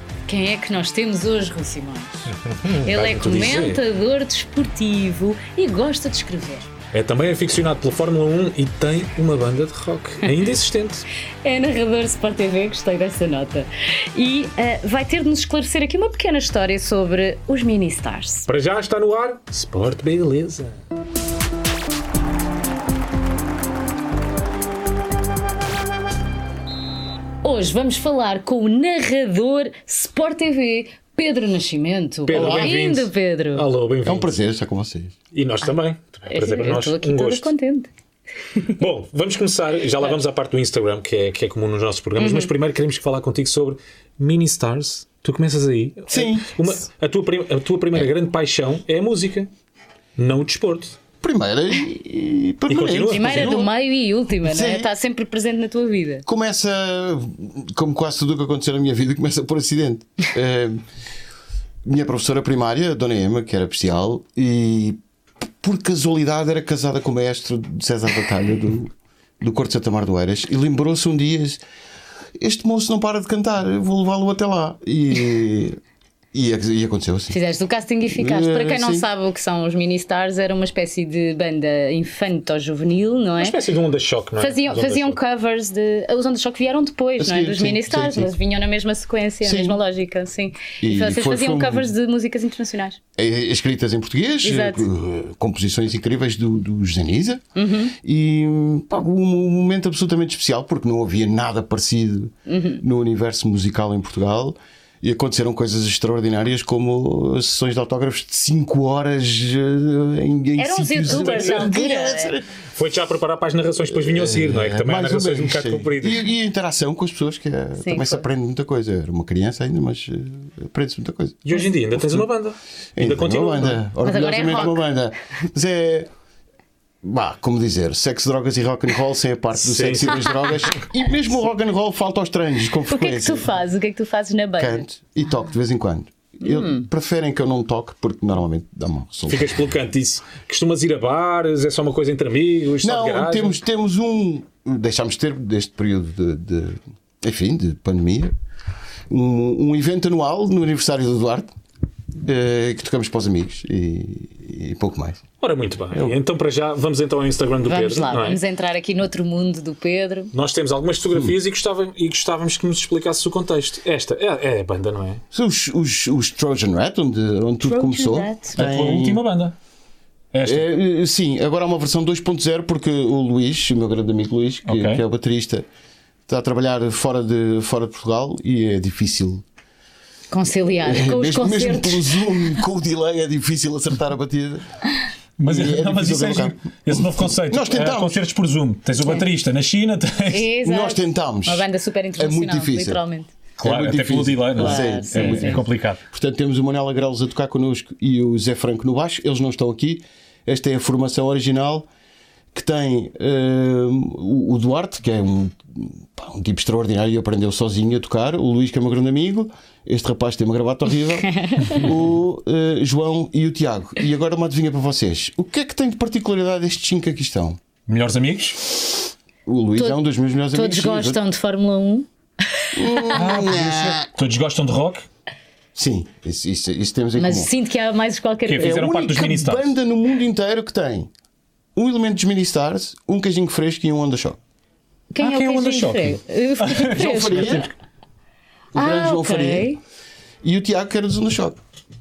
Quem é que nós temos hoje, Rui Simões? Ele é Vais-me tu dizer. comentador desportivo e gosta de escrever. É também aficionado pela Fórmula 1 e tem uma banda de rock ainda existente. É narrador de Sport TV, gostei dessa nota. E ah, vai ter de nos esclarecer aqui uma pequena história sobre os mini stars. Para já está no ar Sport Beleza. Hoje vamos falar com o narrador Sport TV, Pedro Nascimento. Pedro, bem-vindo. Bem-vindo, Pedro! Alô, bem-vindo. É um prazer estar com vocês. E nós também. Também é um prazer para Eu nós. estou aqui Um toda gosto. contente. Bom, vamos começar. Já É. lá vamos à parte do Instagram, que é, que é comum nos nossos programas, Uhum. mas primeiro queremos falar contigo sobre mini stars. Tu começas aí. Sim. Uma- a, tua prim- a tua primeira grande paixão é a música, não o desporto. Primeira e, e permanente. continua. Primeira é do Continua. meio e última, não é? Sim. Está sempre presente na tua vida. Começa, como quase tudo o que aconteceu na minha vida, começa por acidente. Eh, minha professora primária, a Dona Ema, que era especial, e por casualidade era casada com o mestre de César Batalha do, do Corte de Santa Mar do Eiras e lembrou-se um dia: Este moço não para de cantar, eu vou levá-lo até lá. E, e, e aconteceu assim. Fizeste o casting e ficaste. Para quem não Sim. sabe o que são os Ministars, era uma espécie de banda infanto-juvenil, não Uma é? espécie de onda-choque, não é? Faziam, Os onda faziam choque. covers de. Os Ondas Choque vieram depois, A não é? seguir, Dos Ah, sim, Ministars, sim, sim. mas vinham na mesma sequência, Sim. na mesma lógica, sim. E, E vocês foi- faziam foi um- covers de músicas internacionais. eh, escritas em português, Exato. eh, composições incríveis do, do Janiza Uhum. e pá, um, um momento absolutamente especial porque não havia nada parecido Uhum. no universo musical em Portugal e aconteceram coisas extraordinárias como sessões de autógrafos de 5 horas eh, em, em Eram os sítios- youtubers à altura. é? Foi-te já a preparar para as narrações, depois vinham a seguir, não é? Que também há Mais ou narrações um menos, bocado sim. compridas. E, e a interação com as pessoas, que é- também se claro. aprende muita coisa. Eu Era uma criança ainda, mas eh, aprende-se muita coisa. E hoje em dia ainda tens uma banda. Ainda, Ainda continua. Uma banda, Mas agora é orgulhosamente rock. uma banda. Mas é. Bah, como dizer, sexo, drogas e rock and roll sem a parte do Sim. sexo e das drogas. E mesmo o rock and roll falta aos treinos, com O que é que frequência. tu fazes? O que é que tu fazes na banda? Canto e toco de vez em quando. Eu- Hum. Preferem que eu não toque porque normalmente dá uma solta. Ficas pelo canto disso. Costumas ir a bares, é só uma coisa entre amigos, só de Não, garagem? temos, temos um. Deixámos de ter, deste período de, de- Enfim, de pandemia, um, um evento anual no aniversário do Duarte eh, que tocamos para os amigos e- e pouco mais. Ora, muito bem. Então, para já, vamos então ao Instagram do Vamos Pedro. lá, não é? vamos entrar aqui noutro mundo do Pedro. Nós temos algumas Hum. fotografias e, gostava- e gostávamos que nos explicasse o contexto. Esta é, é a banda, não é? São os, os, os Trojan Rat, onde, onde tudo Trojan começou. Rat. A tua Tem- É última banda. Esta. É, eh, sim, agora há uma versão 2.0 porque o Luís, o meu grande amigo Luís, que, Ok. que é o baterista, está a trabalhar fora de, fora de Portugal e é difícil. Conciliar Ah, com os mesmo, mesmo concertos. pelo Zoom, com o delay, é difícil acertar a batida. Mas, E é não, mas isso difícil é colocar. giro. Esse novo conceito. Nós tentámos. É, concertos por Zoom. Tens o baterista na China, tens. Exato. Nós tentámos. Uma banda super É muito internacional, difícil. literalmente. Claro, muito até pelo difícil. delay, não é? Claro, É sim, muito- sim. é complicado. Portanto, temos o Manela Grelos a tocar connosco e o Zé Franco no baixo. Eles não estão aqui. Esta é a formação original que tem eh, o o Duarte, que é um, pá, um tipo extraordinário e aprendeu sozinho a tocar. O Luís, que é meu grande amigo. Este rapaz tem uma gravata horrível. o eh, João e o Tiago. E agora uma adivinha para vocês. O que é que tem de particularidade estes cinco aqui estão? Melhores amigos? O Luís Todo- é um dos meus melhores Todos amigos. sim. gostam Ah. de Fórmula 1. Todos gostam de rock? Sim, isso, isso- isso temos em Mas comum. sinto que há mais qualquer Que é coisa. Fizeram é a parte dos única Ministars. banda no mundo inteiro que tem um elemento dos Ministars, um queijinho fresco e um onda choque. Quem Ah, é quem é o o Onda Queijinho Choque? Fresco? Eu fiquei fresca. João Faria. O grande Ah, João ok. Faria. E o Tiago que era dos onda choque.